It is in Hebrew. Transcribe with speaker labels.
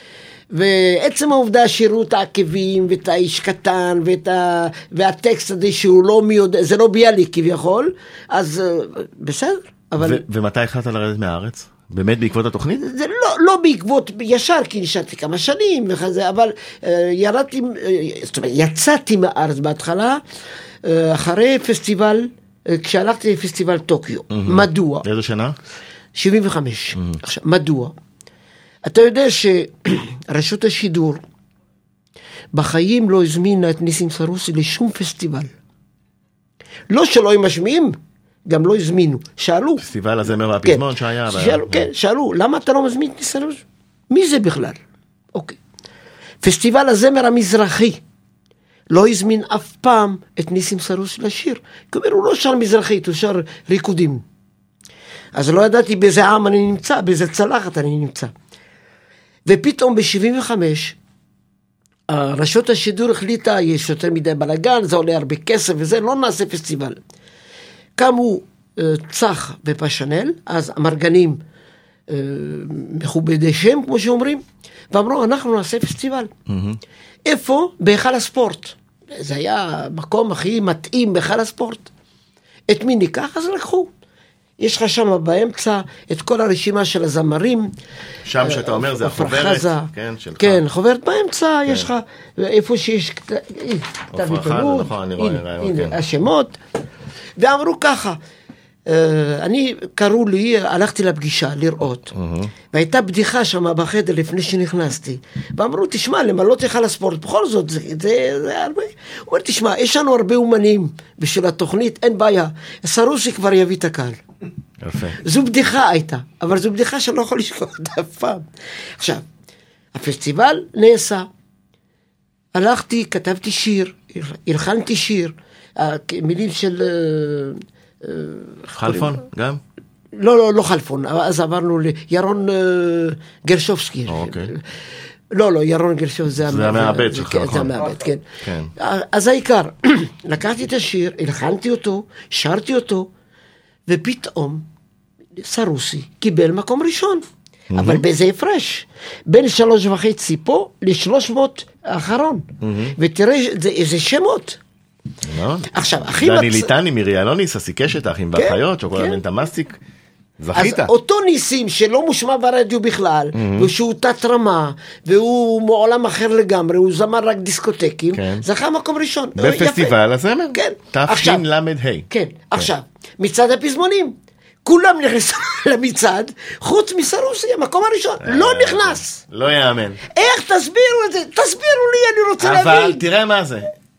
Speaker 1: ועצם העובדה שירו את העקבים ואת האיש קטן ואת ה... והטקסט הזה שהוא לא מי יודע, זה לא ביאליק כביכול, אז אה, בסדר, אבל
Speaker 2: ו- ומתי החלטת לרדת מהארץ? באמת בעקבות התוכנית?
Speaker 1: זה לא, לא בעקבות, ישר, כי נשארתי כמה שנים וכזה, אבל אה, ירדתי, אה, זאת אומרת, יצאתי מהארץ בהתחלה, אה, אחרי פסטיבל, אה, כשהלכתי לפסטיבל טוקיו. מדוע?
Speaker 2: איזה שנה?
Speaker 1: 75. עכשיו, מדוע? אתה יודע שרשות השידור בחיים לא הזמינה את ניסים סרוסי לשום פסטיבל. לא שלא הם משמיעים, גם לא הזמינו. שאלו,
Speaker 2: פסטיבל הזמר והפזמון שהיה. והיה-
Speaker 1: שאלו, כן, שאלו, למה אתה לא מזמין את ניסן רוז? מי זה בכלל? אוקיי. פסטיבל הזמר המזרחי לא הזמין אף פעם את ניסים סרוס לשיר. כי הוא לא שר מזרחית, הוא שר ריקודים. אז לא ידעתי באיזה עם אני נמצא, באיזה צלחת אני נמצא. ופתאום ב-75, רשות השידור החליטה, יש יותר מדי בלאגן, זה עולה הרבה כסף וזה, לא נעשה פסטיבל. קמו אה, צח ופשנל, אז אמרגנים אה, מכובדי שם, כמו שאומרים, ואמרו, אנחנו נעשה פסטיבל. איפה? בהיכל הספורט. זה היה המקום הכי מתאים בהיכל הספורט. את מי ניקח? אז לקחו. יש לך שם באמצע את כל הרשימה של הזמרים.
Speaker 2: שם שאתה אומר זה החוברת. כן, שלך.
Speaker 1: כן, חוברת באמצע, יש לך, איפה שיש כת- אה, כתב עיתונות,
Speaker 2: נכון,
Speaker 1: הנה, הנה,
Speaker 2: כן.
Speaker 1: השמות, ואמרו ככה, אה, אני, קראו לי, הלכתי לפגישה לראות, והייתה בדיחה שם בחדר לפני שנכנסתי, ואמרו, תשמע, למלות לך לספורט, בכל זאת, זה, זה, זה הרבה. הוא אומר, תשמע, יש לנו הרבה אומנים בשביל התוכנית, אין בעיה, סרוסי כבר יביא את הקהל.
Speaker 2: יפה.
Speaker 1: זו בדיחה הייתה, אבל זו בדיחה שאני לא יכול לשכוח אותה אף פעם. עכשיו, הפסטיבל נעשה. הלכתי, כתבתי שיר, הלחנתי שיר, אה, מילים של... אה, אה,
Speaker 2: חלפון? גם?
Speaker 1: לא, לא, לא חלפון, אז עברנו לירון אה, גרשובסקי.
Speaker 2: אוקיי.
Speaker 1: לא, לא, ירון גרשוב זה
Speaker 2: המעבד שלך,
Speaker 1: כן,
Speaker 2: נכון.
Speaker 1: זה המעבד, כן.
Speaker 2: כן.
Speaker 1: אז העיקר, לקחתי את השיר, הלחנתי אותו, שרתי אותו, ופתאום סרוסי קיבל מקום ראשון. אבל באיזה הפרש, בין שלוש וחצי פה לשלוש מאות האחרון. ותראה זה- איזה שמות.
Speaker 2: מאוד.
Speaker 1: עכשיו, הכי
Speaker 2: דני ליטני, מירי אלוני, ססי קשת, האחים
Speaker 1: כן,
Speaker 2: והאחיות, שוקולד
Speaker 1: כן.
Speaker 2: מנטה מסטיק.
Speaker 1: אז
Speaker 2: זכית.
Speaker 1: אותו ניסים שלא מושמע ברדיו בכלל, ושהוא תת רמה, והוא מעולם אחר לגמרי, הוא זמר רק דיסקוטקים,
Speaker 2: כן.
Speaker 1: זכה מקום ראשון. יפה.
Speaker 2: בפסטיבל הזמר.
Speaker 1: כן.
Speaker 2: תשל"ה.
Speaker 1: כן, עכשיו, מצעד הפזמונים. כולם נכנסו למצעד, חוץ מסרוסי, המקום הראשון, לא נכנס.
Speaker 2: לא יאמן.
Speaker 1: איך תסבירו את זה? תסבירו לי, אני רוצה
Speaker 2: אבל
Speaker 1: להבין.
Speaker 2: תראה מה זה.